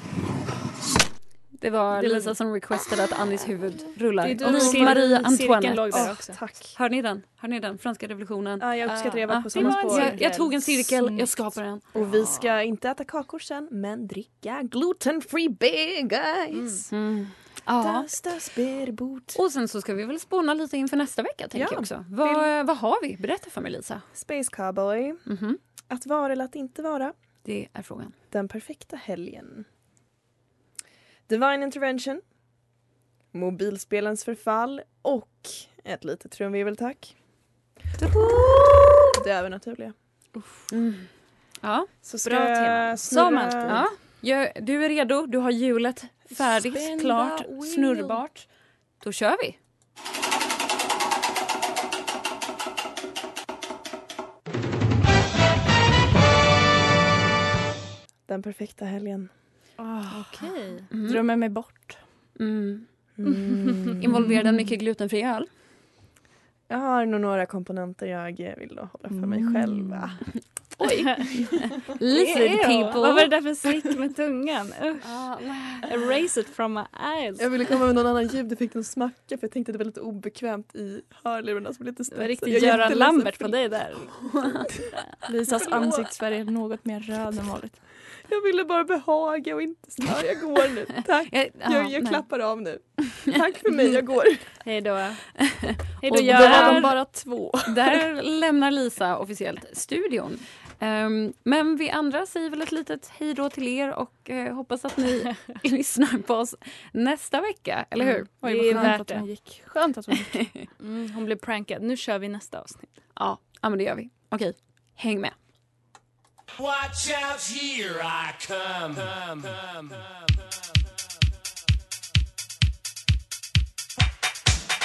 Det var Det Lisa som requestade att Annis huvud rullar. Det är du Och cirkeln Antoinette. också. tack. Hör ni den? Hör ni den? Franska revolutionen. Ja, jag uppskattar att jag var Ja, på det samma spår. cirkel. jag tog en cirkel, jag skapade den. Och vi ska inte äta kakor sen, men dricka gluten-free beer guys. Mm. Ja. Das, das Bärbot. Och sen så ska vi väl spåna lite inför nästa vecka tänker Ja. jag också. Vad, vad har vi? Berätta för mig Lisa. Space Cowboy. Mhm. Att vara eller att inte vara. Det är frågan. Den perfekta helgen. Divine Intervention, mobilspelens förfall och ett litet trumvirveltack. Det övernaturliga. Mm. Ja, Så ska bra tema. Som alltid. Ja. Jag, du är redo, du har hjulet färdigt, the klart, wheel. snurrbart. Då kör vi. Den perfekta helgen. Okej. Drömmer mig bort. Mm. Mm. Involverar den mycket glutenfri öl? Jag har nog några komponenter jag vill då hålla för mig Mm. själv. Oj. Ew, people. Vad var det där för slick med tungan? Ah. Erase it from my eyes. Jag ville komma med någon annan ljudeffekt än smacka för jag tänkte att det var lite obekvämt i hörlurarna som lite Det var riktigt Jag är Göran Lambert på det. dig där. Lisas ansiktsfärg är något mer röd än vanligt. Jag ville bara behaga och inte störa. Jag går nu. Tack. Jag, ja, Jag, klappar av nu. Tack för mig, jag går. Hej då. Hej Och då då Då var de bara två. Där lämnar Lisa officiellt studion. Ehm, men vi andra säger väl ett litet hej då till er och eh, hoppas att ni lyssnar på oss nästa vecka, eller hur? Oj, Det är värt hon gick. Skönt att hon gick. Mm, hon blev prankad. Nu kör vi nästa avsnitt. Ja, ja men det gör vi. Okej, häng med. Watch out, here I come. come, come, come.